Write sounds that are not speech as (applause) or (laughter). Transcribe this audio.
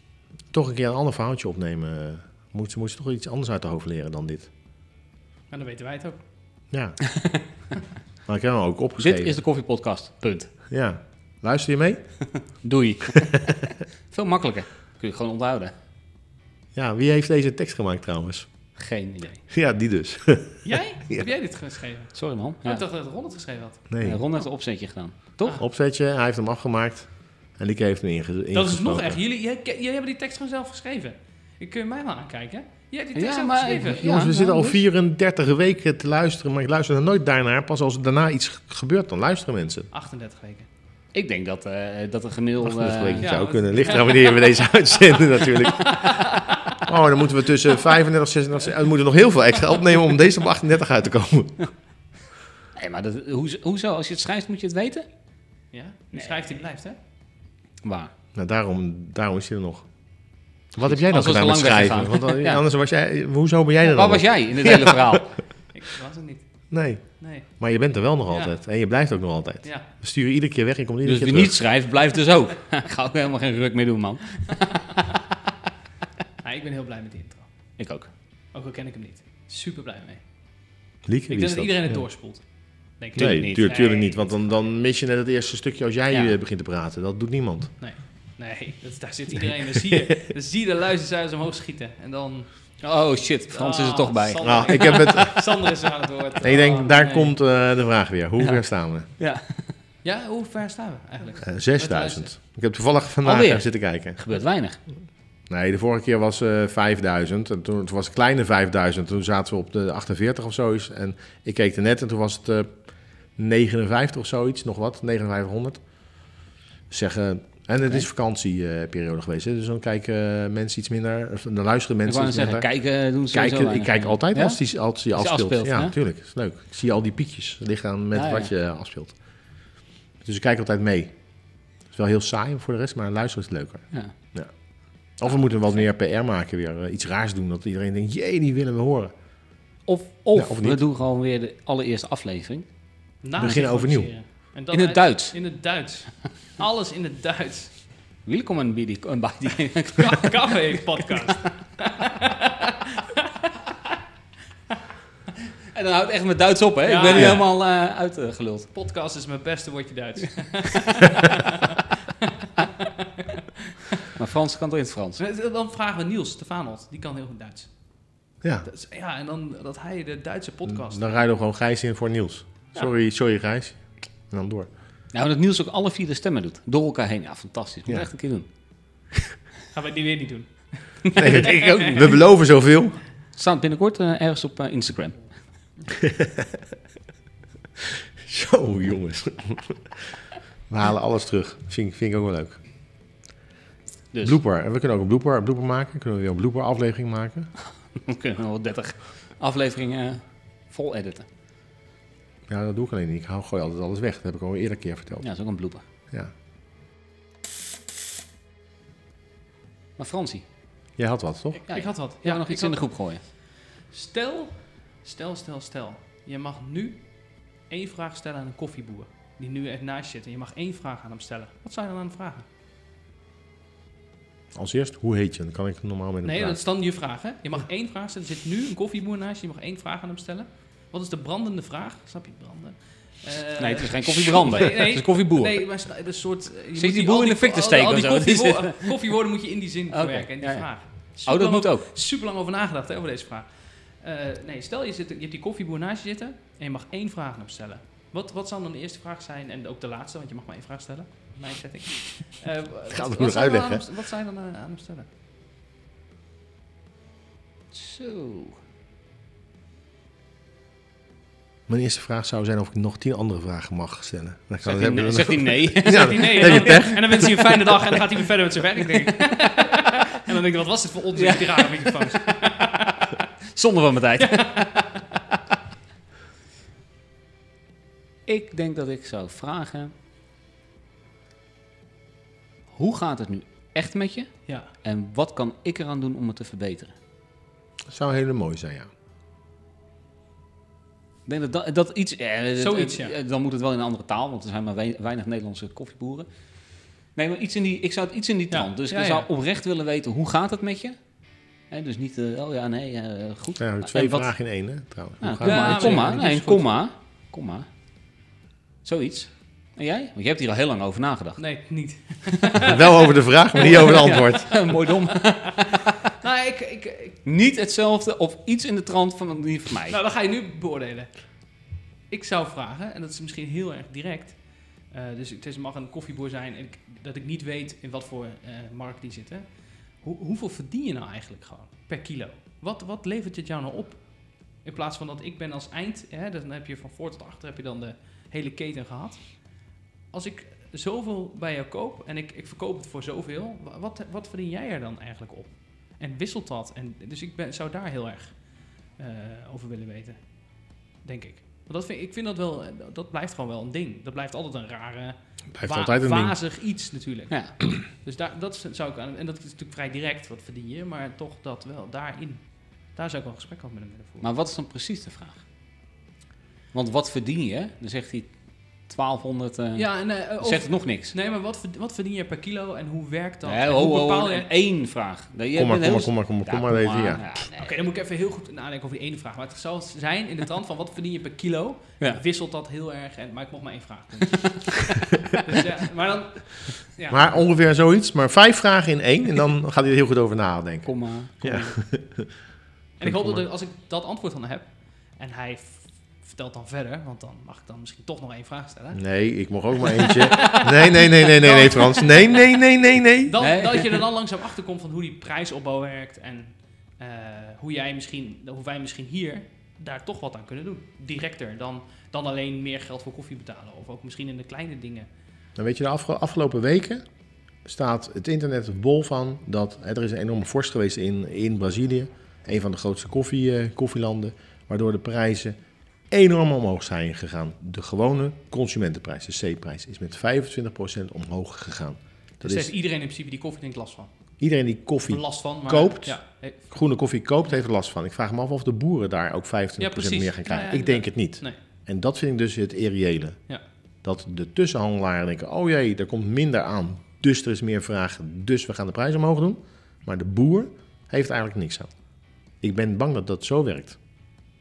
Toch een keer een ander verhaaltje opnemen. Moet ze, moet ze toch iets anders uit de hoofd leren dan dit. En Nou, dan weten wij het ook. (laughs) Ja. maar ik heb hem ook opgeschreven. Dit is de koffiepodcast. Punt. Ja. Luister je mee? (laughs) Doei. veel makkelijker. Kun je gewoon onthouden. Ja, wie heeft deze tekst gemaakt trouwens? Geen idee. Ja, die dus. Jij? Heb jij dit geschreven? Oh, Sorry man. Ja. Ik dacht dat Ron het geschreven had. (laughs) Nee. Ja, Ron heeft een opzetje gedaan. Toch? Ah. Opzetje, hij heeft hem afgemaakt. En Lieke heeft hem inge ingesproken. Dat is nog echt. Jullie, jij, jullie hebben die tekst gewoon zelf geschreven. Ik kun je mij wel aankijken. Jij hebt die tekst zelf Ja, maar- geschreven. Jongens, we Ja, zitten al nou, 34 weken te luisteren, maar ik luister er nooit daarnaar. Pas als er daarna iets ge- gebeurt, dan luisteren mensen. 38 weken. Ik denk dat, eh, dat een gemiddelde... 38 weken ja, zou want- kunnen. Ligt eraan wanneer we (laughs) deze uitzenden natuurlijk. Oh, dan moeten we tussen 35, 36... We moeten nog heel veel extra opnemen om deze op 38 uit te komen. Nee, maar dat, hoezo, hoezo? Als je het schrijft moet je het weten? Ja? Die schrijft die blijft, hè? Waar? Nou, daarom, daarom is hij er nog. Wat heb jij nou Anders was gedaan het met lang schrijven? weggegaan. Want dan- Ja. anders was jij... Hoezo ben jij er Waar dan was nog? jij in het hele (laughs) verhaal? Dus Ik was het niet. Nee, Nee. maar je bent er wel nog Ja. altijd. En je blijft ook nog altijd. Ja. We sturen iedere keer weg en je komt Dus iedere wie keer niet schrijft, blijft dus ook. (laughs) Ga ook helemaal geen ruk meer doen, man. Maar ik ben heel blij met die intro. Ik ook. Ook al ken ik hem niet. Super blij mee. terug. Lieke, wie Ik is denk dat iedereen het Ja. doorspoelt. Denk ik. Nee, niet. tuurlijk, tuurlijk Nee. niet. Want dan, dan mis je net het eerste stukje als jij Ja. eh, begint te praten. Dat doet niemand. Nee. Nee, dat, daar zit iedereen. Dan zie je, dan zie je de luistercijfers omhoog schieten. En dan... Oh shit, Frans is er toch bij. Ah, Sander, Nou, ik, heb het, (laughs) Sander is er aan het woord. ik denk, Oh, daar nee. komt eh, de vraag weer. Hoe ver staan we? Ja. Ja, hoe ver staan we eigenlijk? Eh, 6000. Ik heb toevallig vandaag Alweer? even zitten kijken. Gebeurt weinig. Nee, de vorige keer was eh 5000. En toen, toen was het kleine 5000. Toen zaten we op de 48 of zoiets. En ik keek er net en toen was het eh 59 of zoiets. Nog wat, 5900. Zeggen. En het is vakantieperiode geweest. Hè? Dus dan kijken eh, mensen iets minder. Of, dan luisteren Ik wou mensen net iets zeggen, minder. kijken doen ze sowieso Kijken, ik weinig. kijk altijd Ja? als die, als die Als die afspeelt. afspeelt, ja, hè? Ah, natuurlijk. is leuk. Ik zie al die piekjes. Het ligt aan met Ja, ja. wat je eh, afspeelt. Dus ik kijk altijd mee. Het is wel heel saai voor de rest, maar luisteren is leuker. Ja. Of we moeten wat meer PR maken weer. eh, iets raars doen dat iedereen denkt, jee, die willen we horen. Of, of, Ja, of we niet. doen gewoon weer de allereerste aflevering. Naast beginnen overnieuw. En dan In het uit- Duits. In het Duits. Alles in het Duits. Welkom bij die... Bij die Café podcast. en dan houdt echt mijn Duits op, hè? Ja, ik ben nu ja. helemaal eh uitgeluld. Podcast is mijn beste woordje Duits. Maar Frans kan toch in het Frans? eh, Dan vragen we Niels Stefanold. Die kan heel goed Duits. Ja, Dat is- ja, en dan dat hij de Duitse podcast. dan rijden we gewoon Gijs in voor Niels. Ja. Sorry, sorry Gijs. En dan door. Nou, dat Niels ook alle vier de stemmen doet. Door elkaar heen. Ja, fantastisch. Moet Ja. echt een keer doen. nou- Gaan we die weer niet doen. (laughs) Nee, dat denk ik ook niet. We beloven zoveel. Staat binnenkort eh, ergens op eh, (laughs) Instagram. Zo, jongens. (laughs) We halen alles terug. Vind, ik- vind ik ook wel leuk. Dus Blooper. En we kunnen ook een blooper, een blooper maken. Kunnen we weer een blooper aflevering maken. we kunnen wel 30 afleveringen eh, vol editen. Ja, dat doe ik alleen niet. Ik hou- gooi altijd alles weg. Dat heb ik al eerder een keer verteld. Ja, dat is ook een blooper. Ja. Maar Fransie, Jij had wat, toch? Ik, Ja, ik had wat. ja, nog ik iets in de had- groep gooien. Stel, stel, stel, stel. Je mag nu één vraag stellen aan een koffieboer. Die nu echt naast je zit. En je mag één vraag aan hem stellen. Wat zou je dan aan hem vragen? Als eerst, hoe heet je? Dan kan ik normaal met hem Nee, praten. dat is dan je vraag, hè? Je mag één vraag stellen. Er zit nu een koffieboer naast je. Je mag één vraag aan hem stellen. Wat is de brandende vraag? Snap je, branden? Eh, Nee, het is geen (laughs) koffiebrander. Nee, nee. Het is koffieboer. Nee, maar sna- het is een soort... eh, je moet die boer al in de fik te al die- al die steken of (laughs) zo? koffiewo- koffiewoorden moet je in die zin Oké, verwerken, in die ja, ja. vraag. oh, dat Superlang moet ook. super lang over nagedacht hè, over deze vraag. Eh, nee, stel je, zit, je hebt die koffieboer naast je zitten en je mag één vraag aan hem stellen. Wat, wat zou dan de eerste vraag zijn en ook de laatste, want je mag maar één vraag stellen. Mijn setting. Eh, wat- hem wat nog zou je dan uitleggen, aan hem- Wat zou je dan eh, aan hem stellen? Zo. Mijn eerste vraag zou zijn of ik nog tien andere vragen mag stellen. Dan kan Zegt dat hij hebben nee? we Zegt hij nee? dan- Ja, Zegt hij nee, heb je en, dan, en dan wens hij een fijne dag en dan gaat hij weer verder met zijn werk, denk (laughs) ik. En dan denk ik, wat was dit voor onzin, die rare microfoons. Zonder van mijn tijd. (laughs) ik denk dat ik zou vragen... Hoe gaat het nu echt met je? Ja, En wat kan ik eraan doen om het te verbeteren? Dat (laughs) zou heel mooi zijn, ja. Ik denk dat dat, dat iets... eh, het- Zoiets, het- ja. eh, Dan moet het wel in een andere taal, want er zijn maar wei- weinig Nederlandse koffieboeren. Nee, maar iets in die, ik zou het iets in die Ja, trant. Dus ja, ik ja. zou oprecht willen weten, hoe gaat het met je? Hè, dus niet, eh, oh ja, nee, eh, goed. ja twee En wat- vragen in één, hè, trouwens. Ja, Hoe gaat komma, het? maar- een komma, ja, nee, is een goed. komma, komma. Zoiets. En jij? Want je hebt hier al heel lang over (laughs) nagedacht. Nee, niet. Wel over de vraag, maar niet over het antwoord. Eh, Mooi dom. Nou, ik, ik, ik- Niet hetzelfde of iets in de trant van die van mij. nou, dan ga je nu beoordelen. Ik zou vragen, en dat is misschien heel erg direct. eh, dus het is- mag een koffieboer zijn en ik- dat ik niet weet in wat voor eh, markt die zitten. Hoe, hoeveel verdien je nou eigenlijk gewoon per kilo? Wat, wat levert het jou nou op? In plaats van dat ik ben als eind, hè, dan heb je van voor tot achter heb je dan de hele keten gehad. Als ik zoveel bij jou koop en ik, ik verkoop het voor zoveel, wa- wat, wat verdien jij er dan eigenlijk op? En wisselt dat? En, dus ik ben, zou daar heel erg eh, over willen weten. Denk ik. Want dat vind, ik vind dat wel, eh, dat blijft gewoon wel een ding. Dat blijft altijd een rare, Blijft wa- altijd een ding. wazig iets natuurlijk. Ja. Dus daar, dat zou ik aan, en dat is natuurlijk vrij direct, wat verdien je, maar toch dat wel, daarin. Daar zou ik wel een gesprek over met hem willen voeren. Maar wat is dan precies de vraag? Want wat verdien je? Dan zegt hij 1200. eh, ja, en, eh, dan of- zegt het nog niks. nee, maar wat, verd- wat verdien je per kilo en hoe werkt dat? Nee, en ho, hoe ho, bepaal ho, je... en één vraag. Nee, jij Kom maar, bent kom heel- maar, kom maar, kom maar, Ja, kom maar kom deze, ja. maar. Ja, nee. Oké, dan moet ik even heel goed nadenken over die ene vraag. Maar het zal zijn in de trant van wat verdien je per kilo? Ja. Wisselt dat heel erg? En, maar ik mocht maar één vraag doen. (laughs) dus, ja, maar dan... Ja. Maar ongeveer zoiets, maar vijf vragen in één. En dan gaat hij er heel goed over nadenken. Kom maar. kom Ja. maar. En ik hoop dat er- als ik dat antwoord dan heb... En hij v- vertelt dan verder, want dan mag ik dan misschien toch nog één vraag stellen. Nee, ik mocht ook maar eentje. Nee, nee, nee, nee, nee, nee, Frans. Nee, nee, nee, nee, nee. Dan, Nee. Dat je (laughs) er dan langzaam achter komt van hoe die prijsopbouw werkt en eh, hoe, jij misschien, hoe wij misschien hier daar toch wat aan kunnen doen. Directer dan, dan alleen meer geld voor koffie betalen of ook misschien in de kleine dingen. Dan weet je, de afge- afgelopen weken staat het internet bol van dat hè, er is een enorme vorst geweest in, in Brazilië. Een van de grootste koffie, eh, koffielanden. Waardoor de prijzen enorm omhoog zijn gegaan. De gewone consumentenprijs, de C-prijs, is met 25% omhoog gegaan. Dat Dus daar heeft is iedereen in principe die koffie denkt last van. iedereen die koffie, Of last van, maar... koopt. Ja, eh, groene koffie koopt, heeft er last van. Ik vraag me af of de boeren daar ook 25% Ja, precies. meer gaan krijgen. Ja, ja, ik denk het niet. nee. En dat vind ik dus het irreële. Ja. Dat de tussenhandelaren denken, oh jee, er komt minder aan, dus er is meer vraag, dus we gaan de prijs omhoog doen. Maar de boer heeft eigenlijk niks aan. Ik ben bang dat dat zo werkt.